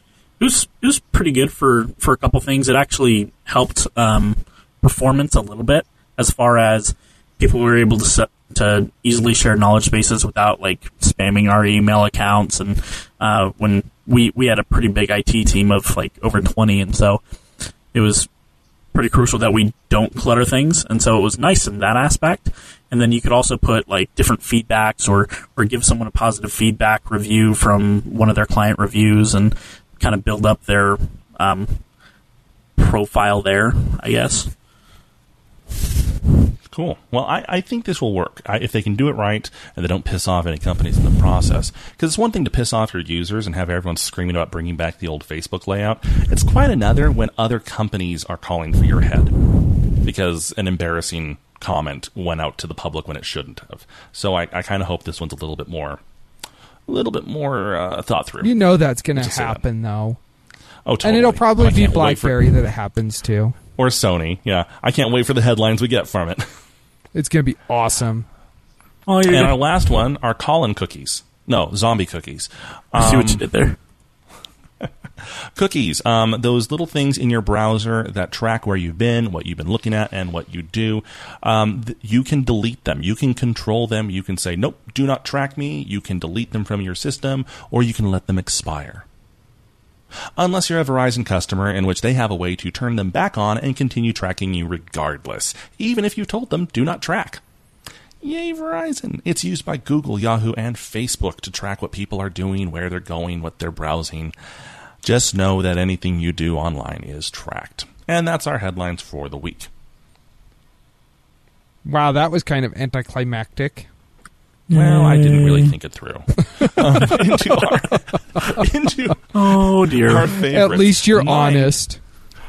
it was it was pretty good for for a couple things. It actually helped um, performance a little bit as far as people were able to set, to easily share knowledge bases without like spamming our email accounts. And uh, when we we had a pretty big IT team of like over twenty, and so it was pretty crucial that we don't clutter things. And so it was nice in that aspect. And then you could also put like different feedbacks or or give someone a positive feedback review from one of their client reviews and kind of build up their um, profile there, I guess. Cool. Well, I, I think this will work I, if they can do it right and they don't piss off any companies in the process. Because it's one thing to piss off your users and have everyone screaming about bringing back the old Facebook layout. It's quite another when other companies are calling for your head because an embarrassing comment went out to the public when it shouldn't have. So I, I kind of hope this one's a little bit more, a little bit more uh, thought through. You know that's going to Just say that. happen though, oh, totally. and it'll probably I be can't for- BlackBerry that it happens to. or Sony. Yeah, I can't wait for the headlines we get from it. It's going to be awesome. Oh, you're And our gonna last one are Colin cookies. No, zombie cookies. I see what Um, you did there. Cookies, um, those little things in your browser that track where you've been, what you've been looking at, and what you do. Um, th- you can delete them. You can control them. You can say, nope, do not track me. You can delete them from your system, or you can let them expire. Unless you're a Verizon customer, in which they have a way to turn them back on and continue tracking you regardless, even if you told them, do not track. Yay, Verizon! It's used by Google, Yahoo, and Facebook to track what people are doing, where they're going, what they're browsing. Just know that anything you do online is tracked. And that's our headlines for the week. Wow, that was kind of anticlimactic. Well, I didn't really think it through. um, into our, into Oh dear. our At least you're Mine- honest.